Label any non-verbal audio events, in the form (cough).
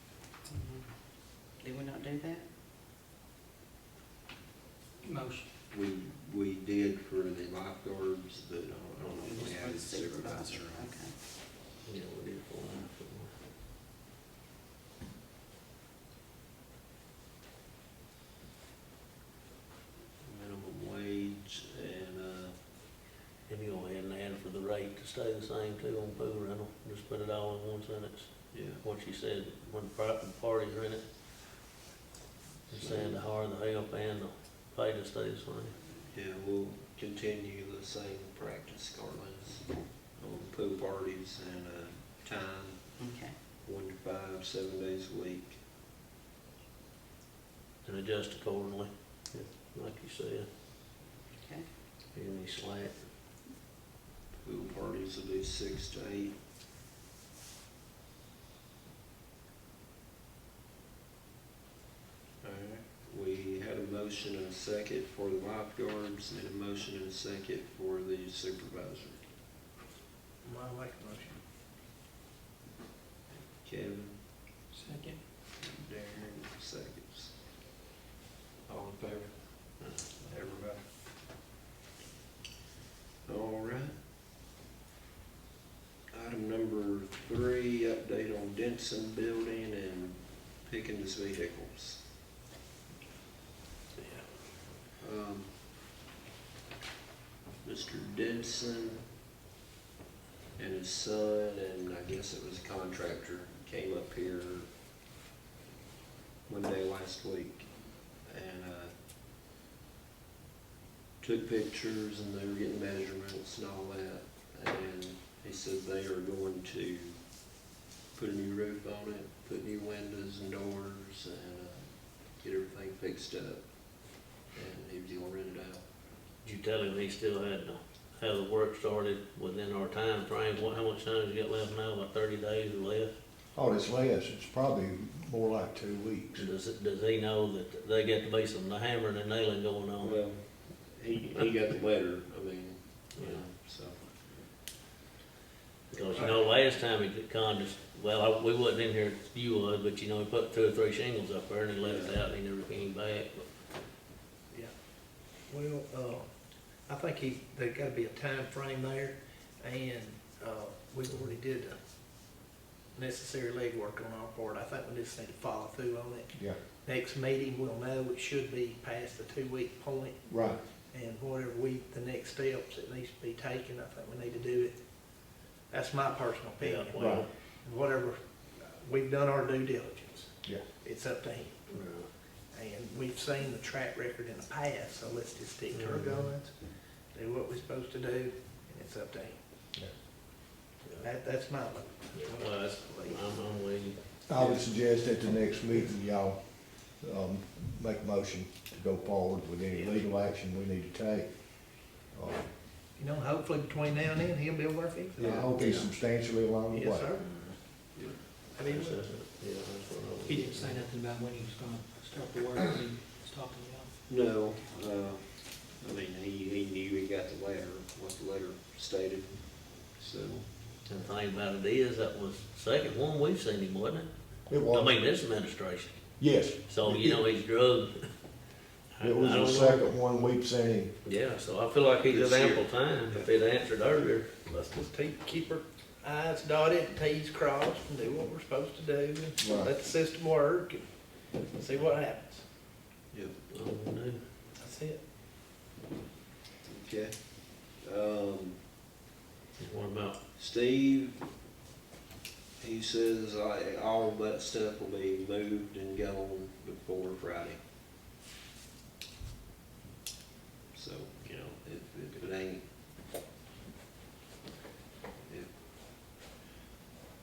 Did we not do that? Motion. We, we did for the lifeguards, but I don't- I don't know if we had a supervisor. Okay. You know, we did for lifeguards. Minimum wage and, uh, If you go ahead and add for the rate to stay the same too on pool rental, just put it all in one sentence, yeah. what she said, when pri- when parties are in it. Just saying the hard, the help and the pay to stay the same. Yeah, we'll continue the same practice, Carlos, on pool parties and, uh, time, Okay. one to five, seven days a week. and adjust accordingly, like you said, Okay. give me slack. Pool parties will be six to eight. Alright, we had a motion and a second for the lifeguards and a motion and a second for the supervisor. I like motion. Kevin? Second. Darren seconds. All in favor? Everybody? All right. Item number three, update on Denson Building and Pickens vehicles. Um, Mr. Denson and his son, and I guess it was a contractor, came up here one day last week and uh, took pictures and they were getting measurements and all that. And he said they are going to put a new roof on it, put new windows and doors and uh, get everything fixed up. And he was gonna rent it out. Did you tell him he still had to have the work started within our time frame? What, how much time has he got left now, about thirty days or less? All this lasts, Oh, it's probably more like two weeks. Does, it- does he know that they got to be some hammering and nailing going on? Well, he, he got the letter, I mean, you know, so. Because, you know, last time he conned us, well, I- we wasn't in here, you was, but you know, he put two or three shingles up there and he left it out and he never came back. Well, uh, I think he, there's gotta be a time frame there, and, uh, we already did the necessary legwork on our part. I think we just need to follow through on it. Yeah, Next meeting, we'll know it should be past the two-week point, right. and whatever we, the next steps that needs to be taken, I think we need to do it. That's my personal opinion. Yeah, well, Whatever, we've done our due diligence. Yeah. It's up to him. uh, And we've seen the track record in the past, so let's just stick to our Mhm. guns, do what we're supposed to do, and it's up to him. That, that's my, look. yeah, well, that's, I'm, I'm with you. I would suggest at the next meeting, y'all, um, make a motion to go forward with any legal action we need to take. Uh, you know, hopefully between now and then, he'll be able to fix it. I hope he's substantially along the way. Yes, sir. I mean, That's- that's- yeah, that's what I was- He didn't say nothing about when he was gonna start the work, when he was talking about. No, uh, I mean, he, he knew he got the letter, what the letter stated, so. And the thing about it is, that was second one we've seen him, wasn't it? It I was, mean, this administration, yes. so, you know, he's drugged. I- (laughs) It was I the don't know. second one we've seen. Yeah, so I feel like he's This had year. ample time, if he'd answered earlier, let's just keep, keep our i's dotted, and t's crossed, and do what we're supposed to do, and Right. let the system work, and see what happens. Yep. I don't know. That's it. Okay. Um, What about Steve, he says I, all of that stuff will be moved and gone before Friday. So, you know, if, if it ain't